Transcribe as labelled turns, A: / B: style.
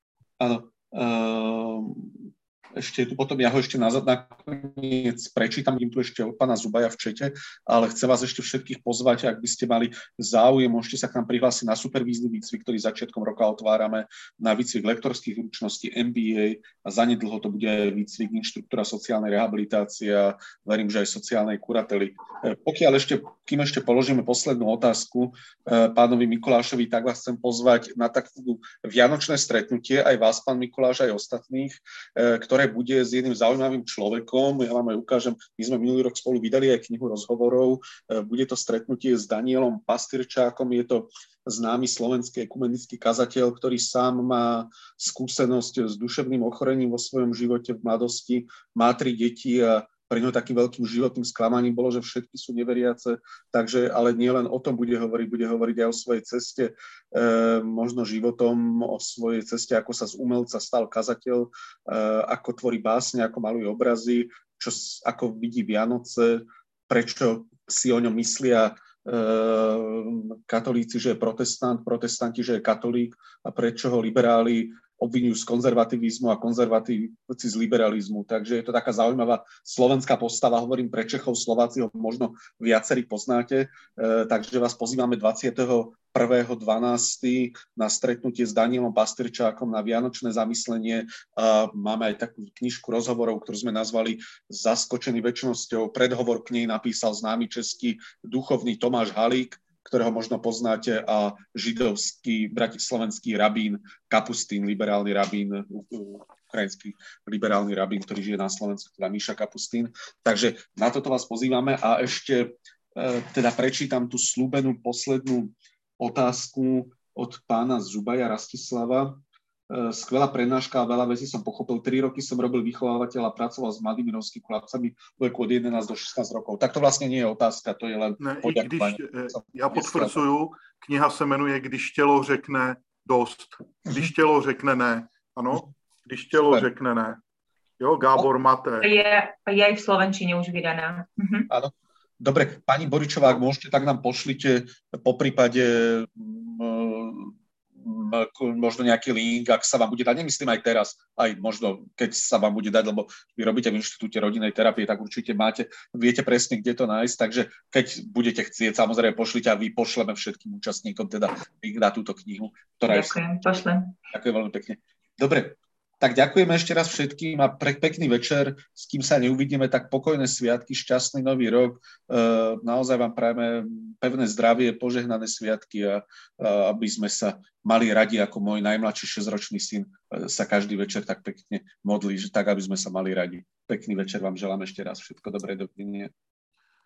A: Áno. Ešte tu potom, ja ho ešte nazad nakoniec prečítam, idem tu ešte od pána Zubaja v čete, ale chcem vás ešte všetkých pozvať, ak by ste mali záujem, môžete sa k nám prihlásiť na supervízny výcvik, ktorý začiatkom roka otvárame, na výcvik lektorských zručností MBA a zanedlho to bude výcvik inštruktora sociálnej rehabilitácie a verím, že aj sociálnej kurately. E, pokiaľ ešte, kým ešte položíme poslednú otázku e, pánovi Mikulášovi, tak vás chcem pozvať na takú vianočné stretnutie, aj vás, pán Mikuláš, aj ostatných, e, ktoré bude s jedným zaujímavým človekom. Ja vám aj ukážem, my sme minulý rok spolu vydali aj knihu rozhovorov. E, bude to stretnutie s Danielom Pastyrčákom. Je to známy slovenský ekumenický kazateľ, ktorý sám má skúsenosť s duševným ochorením vo svojom živote v mladosti, má tri deti a pre ňo takým veľkým životným sklamaním bolo, že všetky sú neveriace, takže ale nie len o tom bude hovoriť, bude hovoriť aj o svojej ceste, e, možno životom, o svojej ceste, ako sa z umelca stal kazateľ, e, ako tvorí básne, ako maluje obrazy, čo, ako vidí Vianoce, prečo si o ňom myslia e, katolíci, že je protestant, protestanti, že je katolík a prečo ho liberáli obvinujú z konzervativizmu a konzervatívci z liberalizmu. Takže je to taká zaujímavá slovenská postava. Hovorím pre Čechov, Slováci ho možno viacerí poznáte. E, takže vás pozývame 21.12. na stretnutie s Danielom Pastrčákom na Vianočné zamyslenie. A máme aj takú knižku rozhovorov, ktorú sme nazvali Zaskočený väčšnosťou. Predhovor k nej napísal známy český duchovný Tomáš Halík ktorého možno poznáte, a židovský, bratislovenský rabín Kapustín, liberálny rabín, ukrajinský liberálny rabín, ktorý žije na Slovensku, teda Míša Kapustín. Takže na toto vás pozývame a ešte teda prečítam tú slúbenú poslednú otázku od pána Zubaja Rastislava. E, skvelá prednáška a veľa vecí som pochopil. Tri roky som robil vychovávateľ a pracoval s mladými romskými chlapcami v veku od 11 do 16 rokov. Tak to vlastne nie je otázka, to je len ne,
B: když, e, Já potvrzuju, kniha se jmenuje Když tělo řekne dost. Když tělo řekne ne. Ano? Když tělo Super. řekne ne. Jo, Gábor Mate.
C: Je, je aj v Slovenčine už vydaná. Mhm.
A: Áno. Dobre, pani Boričová, ak môžete, tak nám pošlite po prípade možno nejaký link, ak sa vám bude dať, nemyslím aj teraz, aj možno keď sa vám bude dať, lebo vy robíte v Inštitúte rodinej terapie, tak určite máte, viete presne, kde to nájsť, takže keď budete chcieť, samozrejme pošlite a vy pošleme všetkým účastníkom teda link na túto knihu,
C: ktorá Ďakujem, je... pošlem.
A: Ďakujem veľmi pekne. Dobre, tak ďakujeme ešte raz všetkým a pre pekný večer, s kým sa neuvidíme, tak pokojné sviatky, šťastný nový rok. E, naozaj vám prajeme pevné zdravie, požehnané sviatky a, aby sme sa mali radi, ako môj najmladší 6-ročný syn e, sa každý večer tak pekne modlí, že tak, aby sme sa mali radi. Pekný večer vám želám ešte raz. Všetko dobré, dovidenia.